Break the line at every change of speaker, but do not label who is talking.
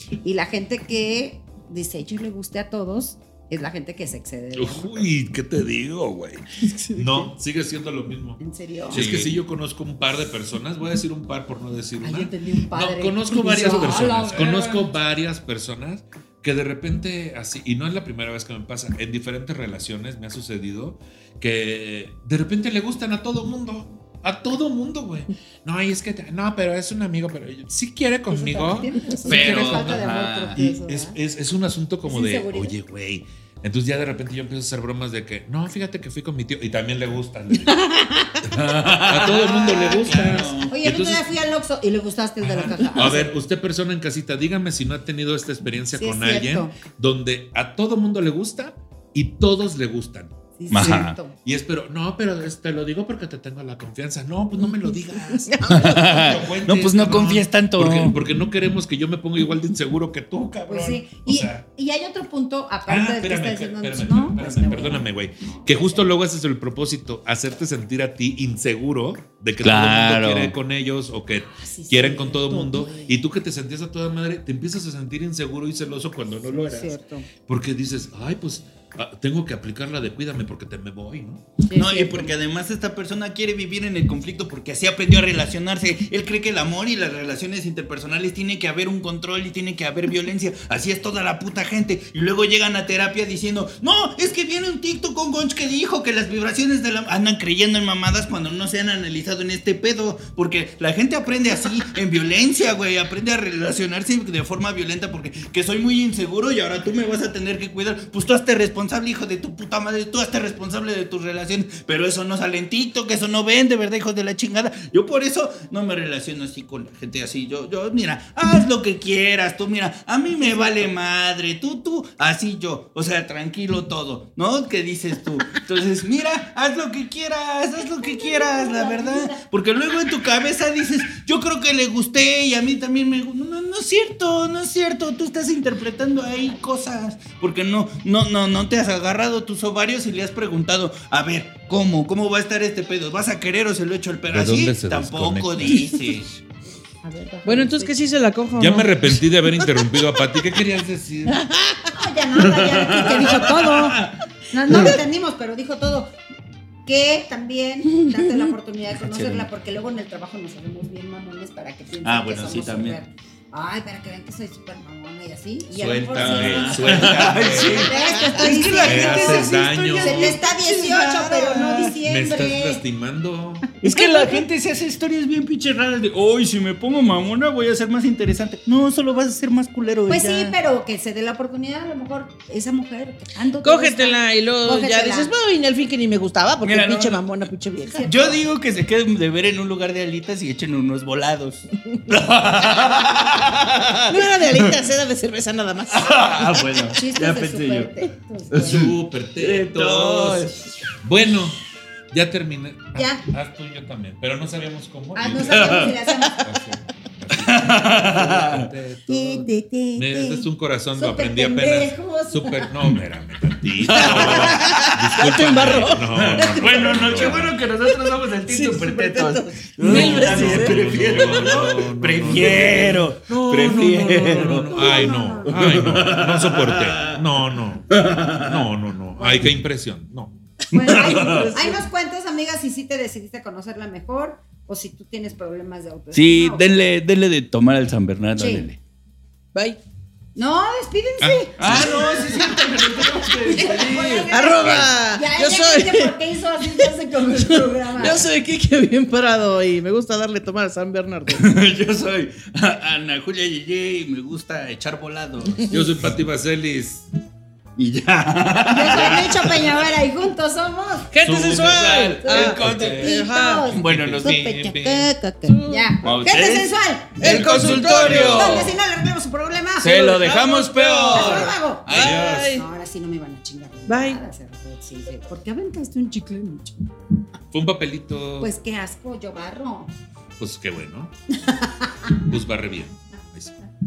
Y la gente que dice yo le guste a todos, es la gente que se excede. del amor.
Uy, ¿qué te digo, güey? No, sigue siendo lo mismo.
¿En serio?
Si Es que si yo conozco un par de personas, voy a decir un par por no decir
Ay,
una.
yo entendí un padre.
No, conozco varias
Yo, a la
personas.
verga.
Conozco varias personas que de repente así, y no es la primera vez que me pasa, en diferentes relaciones me ha sucedido que de repente le gustan a todo mundo. A todo mundo, güey. No, y es que, te- no, pero es un amigo, pero sí quiere conmigo.
Pues, también es una
pero
falta de amor
ajá,
propio
y
eso,
es,
¿verdad?
es- es un asunto como
Es
de,
inseguridad.
oye, güey. Entonces ya de repente yo empiezo a hacer bromas de que, no, fíjate que fui con mi tío y también le gusta. le digo. a todo el mundo le gusta.
Claro.
Oye, el otro
Entonces-
día fui al Oxxo y le gustaste el de la caja.
a ver, usted persona en casita, dígame si no ha tenido esta experiencia
Sí, es
con alguien
cierto.
donde a todo mundo le gusta y todos le gustan.
Sí, es
Ajá.
cierto.
Y espero, no, pero es- te lo digo porque te tengo la confianza. No, pues no me lo digas.
Ah, No, pues no confías tanto.
Porque, porque no queremos que yo me ponga igual de inseguro que tú, cabrón.
Pues sí.
O
Y,
sea,
y hay otro punto,
ah,
aparte de que
espérame,
está diciendo,
espérame,
no,
espérame,
pues me voy.
perdóname, güey. Que justo luego haces el propósito, hacerte sentir a ti inseguro de que todo el
Claro.
mundo quiere con ellos o que
Ah, sí,
quieren
sí,
con todo el mundo.
güey.
Y tú que te sentías a toda madre, te empiezas a sentir inseguro y celoso cuando no lo
Es
eras.
cierto.
Porque dices, ay, pues ah, tengo que aplicar la de cuídame porque te me voy, ¿no?
Sí, es
No, y
cierto.
porque además esta persona quiere vivir en el conflicto porque así aprendió a relacionarse. Él cree que el amor y las relaciones interpersonales tiene que haber un control y tiene que haber violencia. Así es toda la puta gente. Y luego llegan a terapia diciendo, no, es que viene un TikTok con Gonch que dijo que las vibraciones de la... Andan creyendo en mamadas cuando no se han analizado en este pedo. Porque la gente aprende así, en violencia, güey. Aprende a relacionarse de forma violenta porque que soy muy inseguro y ahora tú me vas a tener que cuidar. Pues tú hazte responsable, hijo de tu puta madre. Tú hazte responsable de tus relaciones. Pero eso no sale en TikTok, eso no vende, ¿verdad, hijos de la chingada? Yo por eso no me relaciono así con la gente así. Yo, yo, mira, haz lo que quieras. Tú, mira, a mí me vale madre. Tú, tú, así yo. O sea, tranquilo todo, ¿no? ¿Qué dices tú? Entonces, mira, haz lo que quieras, haz lo que quieras, la verdad. Porque luego en tu cabeza dices, yo creo que le gusté y a mí también me gustó. No, no es cierto, no es cierto. Tú estás interpretando ahí cosas. Porque no, no, no, no te has agarrado tus ovarios y le has preguntado, a ver, ¿cómo? ¿Cómo va a estar este pedo? ¿Vas a querer o se lo echo el
¿De
pedo?
dónde
Así
se
tampoco
desconecta?
dices.
A ver, baja
Bueno,
el
entonces que
switch.
sí se la cojo.
Ya
¿no?
me arrepentí de haber interrumpido a Pati. ¿Qué querías decir?
No, ya nada, ya que- que dijo todo. No, no lo entendimos, pero dijo todo. Que también date la oportunidad de conocerla, porque luego en el trabajo nos hacemos bien mamones para que piensen
Ah,
que
bueno,
somos
sí, también.
súper- Ay, para que vean que soy súper mamona y así. Y a lo mejor
Suéltame,
sí.
suéltame.
¿Ves? Te estoy
Es que la
diciendo.
Me
gente
haces
se asusta,
daño.
ya
Se te
sé.
está 18, pero no
Me estás
diciembre.
lastimando.
Es que la gente se hace historias bien pinche raras de, hoy si me pongo mamona voy a ser más interesante. No, solo vas a ser más culero.
Pues
ya.
sí, pero que se dé la oportunidad, a lo mejor esa mujer que tanto te
Cógetela y luego
Cógetela.
ya dices, bueno, y al fin que ni me gustaba porque
Mira, no,
pinche
no.
mamona, pinche vieja.
Sí.
Yo digo que se queden de ver en un lugar de alitas y echen unos volados.
No era de alitas, era de cerveza nada más.
ah, bueno,
gusta, chistes
ya
de
pensé yo.
supertextos, güey.
Súper tetos. Bueno, ya terminé.
Ya.
Ah, Haz tú y yo también. Pero no sabíamos cómo.
Ah, no sabemos si la hacemos.
Mira,
Ti, ti, ti,
este es
ti.
un corazón, lo
Súper
aprendí apenas.
pendejos.
Súper, no, espérame tantito. Disculpa.
te embarro.
No, no, no,
Bueno, no,
no.
qué bueno que nosotros somos el
Sí,
team supertetos.
Mil
Yo
veces.
también Prefiero.
No, no, no, no, no.
Prefiero.
No,
Prefiero.
no, no, no, no, no. Ay, no. Ay, no. No soporté. No, no. No, no, no. Ay, qué impresión. No.
Bueno, hay, hay unos cuentos, amigas, si sí te decidiste a conocerla mejor o si tú tienes problemas de autoestima.
Sí,
o-
denle, denle de tomar al San Bernardo.
Sí.
denle.
Bye.
No, despídense.
Ah, no, sí, sí.
Arroba.
Ya,
Yo
ya
soy.
viste por qué hizo así hace con el programa.
Yo soy Kike bien parado y me gusta darle tomar a San Bernardo.
Yo soy Ana Julia Yeye y me gusta echar volado.
Yo soy Pati Vaselis.
Y ya.
Yo soy Nicho Peñavera y juntos somos.
¡Gente Ah,
Súper
sensual!
sensual.
Ah,
El consultorio.
ajá.
Bueno, los vi.
Súper
vi.
chacacaca. Ya.
¿A
Gente
ustedes?
sensual.
El consultorio.
Donde si no le arreglamos su problema.
Se lo dejamos
Hasta
peor.
luego.
Ay.
No, ahora sí no me van a chingar.
Bye.
Nada, Cervet, sí, sí. ¿Por qué aventaste un chicle, Nicho?
Fue un papelito. Pues,
Pues qué asco, yo barro.
qué bueno. Pues barre bien. Ahí